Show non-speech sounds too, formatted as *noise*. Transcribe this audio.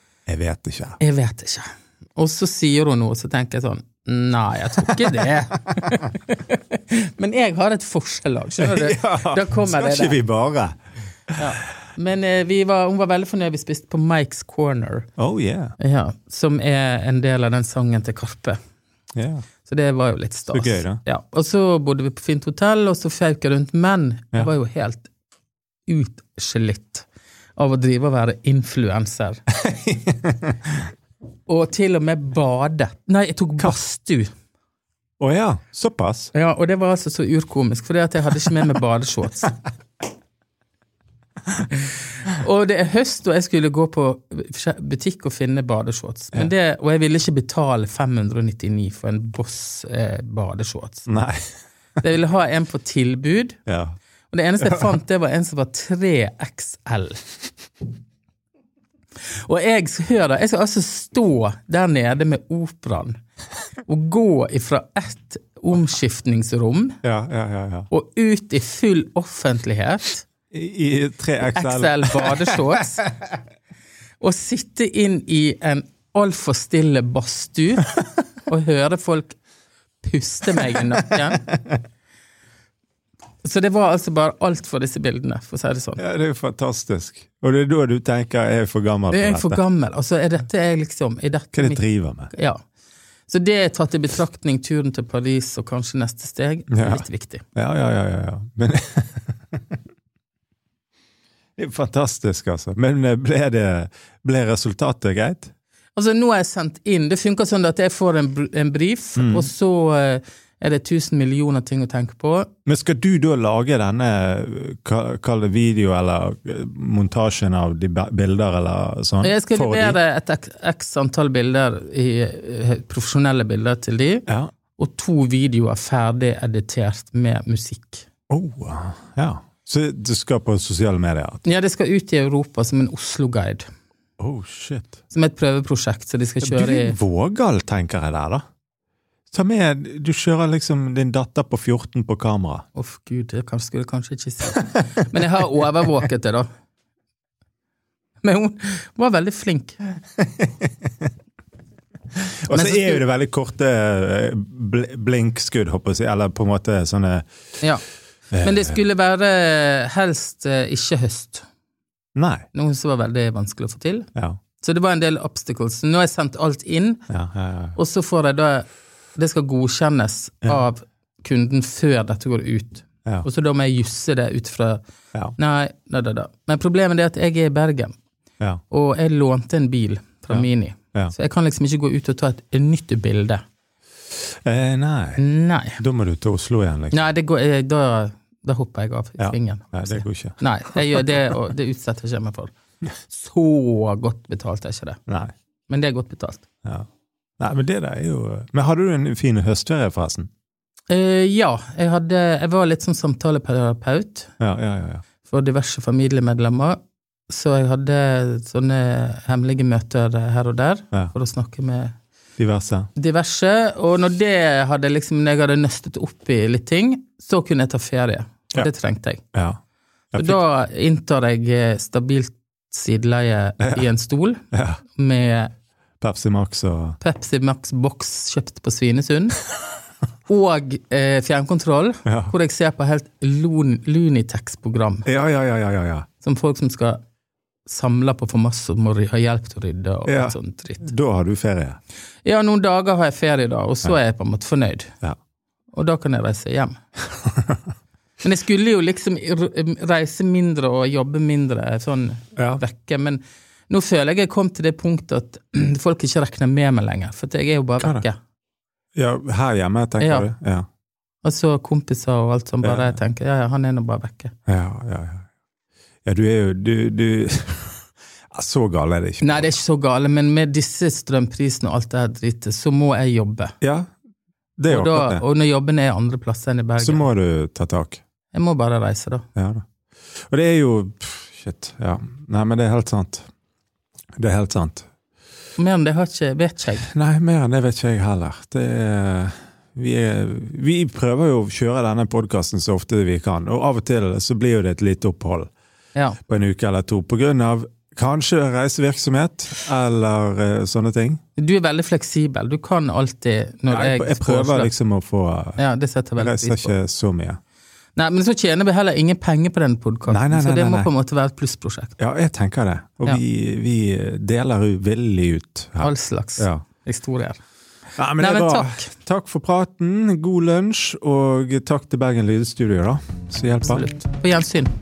Jeg vet ikke. Jeg vet ikke. Og så sier hun noe, så tenker jeg sånn Nei, jeg tror ikke det. *laughs* Men jeg har et forskjellag, *laughs* skjønner du. da kommer skal det ikke der. vi bare Men eh, vi var, hun var veldig fornøyd. Vi spiste på Mike's Corner, Oh yeah. ja, som er en del av den sangen til Karpe. yeah. Så det var jo litt stas. Så gøy, da. Ja. Og så bodde vi på fint hotell, og så føk jeg rundt. Men Ja. jeg var jo helt utslitt av å drive og være *laughs* influenser. og til og med bade. Nei, jeg tok badstue. Å ja, såpass? *laughs* Ja, og det var altså så urkomisk, for jeg hadde ikke med meg badeshorts. Og det er høst, og jeg skulle gå på butikk og finne badeshorts. Men det, og jeg ville ikke betale 599 for en Boss eh, badeshorts. Nei. Jeg ville ha en på tilbud, Ja. og det eneste jeg fant, det var en som var 3XL. Og jeg hør da, jeg skal altså stå der nede med operaen og gå ifra ett omskiftningsrom Ja, ja, ja. ja. og ut i full offentlighet. I, i 3XL. XL badeshorts. Og sitte inn i en altfor stille badstue og høre folk puste meg i nakken. Så det var altså bare alt for disse bildene, for å si det sånn. Ja, det er jo fantastisk. Og det er da du tenker jeg er for gammel Det er jeg for for dette. gammel. Altså, er dette jeg liksom er dette Hva er det mitt- jeg driver med? ja. Så det er tatt i betraktning turen til Paris og kanskje neste steg, det Ja. er litt viktig. Ja, ja, ja. ja, ja. Men *laughs* Det er fantastisk, altså. Men eh, ble, det, ble resultatet greit? Altså, nå har jeg sendt inn Det funker sånn at jeg får en, br- en brief, og så eh, er det tusen millioner ting å tenke på. Men skal du da lage denne ka- kall det video eller eh, montasjen av de ba- bilder eller sånn? Jeg skal for de? levere et ek- x antall bilder, i, eh, profesjonelle bilder til de, Ja. og to videoer ferdig editert med musikk. Oh, ja. Så du skal på sosiale medier? Ja, det skal ut i Europa som en Oslo-guide. Oh, shit. Som et prøveprosjekt, så de skal Du kjøre i er vågal, tenker jeg der, da. Ta med, Du kjører liksom din datter på 14 på kamera. Uff, gud, det kan- skulle jeg kanskje ikke si. Men jeg har overvåket det, da. Men hun var veldig flink. Og Men så så er skulle- jo det veldig korte eh, bl- blinkskudd, håper jeg å si, eller på en måte sånne Ja. Men det skulle være helst eh, ikke høst. Nei. Noe som var veldig vanskelig å få til. Ja. Så det var en del obstacles. Nå har jeg sendt alt inn. Ja, eh, ja, ja. Og så får jeg da Det skal godkjennes av kunden før dette går ut. Ja. Og så da må jeg jusse det ut fra Ja. Nei, da, da, da. Men problemet er at jeg er i Bergen, ja. og jeg lånte en bil fra Mini. Ja. Så jeg kan liksom ikke gå ut og ta et, nytt bilde. Eh, nei. Nei. Da må du til Oslo igjen, liksom. Nei, det går, jeg, da, da hopper jeg av i Ja. svingen. Nei, det går ikke. Nei, jeg gjør det, og det utsetter jeg ikke meg for. Så godt betalt er ikke det. Nei. Men det er godt betalt. Ja. Nei, men det der er jo Men hadde du en fin høstferie, forresten? Eh, ja, jeg, hadde, jeg var litt sånn samtaleterapeut. Ja, ja, ja. ja. for diverse familiemedlemmer. Så jeg hadde sånne hemmelige møter her og der Ja. for å snakke med Diverse. diverse. Og når det hadde liksom, når jeg hadde nøstet opp i litt ting, så kunne jeg ta ferie. Og Ja. det trengte jeg. Ja. Ja, Og da inntar jeg eh, stabilt sideleie i en stol Ja. med Pepsi Max og Pepsi Max boks kjøpt på *laughs* Svinesund. Og eh, fjernkontroll, Ja. hvor jeg ser på helt lun- Lunitex-program. Ja, ja, ja, ja. ja, ja. Som folk som skal samle på for masse og må ry- ha hjelp til å rydde og Ja. sånn dritt. Da har du ferie. Ja, noen dager har jeg ferie da, og så er jeg på en måte fornøyd. Ja. Og da kan jeg reise *laughs* hjem. men jeg skulle jo liksom r- reise mindre og jobbe mindre sånn Ja. vekke, men nå føler jeg jeg kom til det punktet at *clears throat* folk ikke regner med meg lenger, for at jeg er jo bare Hva da? vekke. ja her hjemme, tenker Ja. du? Ja. Altså kompiser og alt sånn, bare Ja. jeg tenker ja, ja, han er nå bare vekke. Ja, ja, ja. Ja, du er jo Du, du *laughs* Ja, Så gal er det ikke. Nei, det er ikke så gale, men med disse strømprisene og alt det her dritet, så må jeg jobbe. Ja, det er jo Og, da, akkurat det. og når jobben er andre plasser enn i Så Bergen. må du ta tak. Jeg må bare reise, da. Ja da. Og det er jo pff, Shit. Ja. Nei, men det er helt sant. Det er helt sant. Mer enn det har ikke, vet ikke jeg. Nei, mer enn det vet ikke jeg heller. Det er vi, er, vi prøver jo å kjøre denne podkasten så ofte vi kan, og av og til så blir jo det et lite opphold. Ja. på en uke eller to pga. kanskje reisevirksomhet eller eh, sånne ting. Du er veldig fleksibel. Du kan alltid når Jeg, jeg, jeg prøver foreslår- liksom å få Ja, det setter jeg Jeg veldig reiser pris på. ikke så mye. Nei, men så tjener vi heller ingen penger på den Nei, podkasten, nei, så nei, det nei, må nei. på en måte være et plussprosjekt. Ja, jeg tenker det. Og Ja. vi, vi deler jo villig ut her. All slags Ja. historier. Nei, men, Nei, det er men bra. takk. Takk for praten, god lunsj, og takk til Bergen Lydstudio, da, som hjelper. Absolutt. På gjensyn.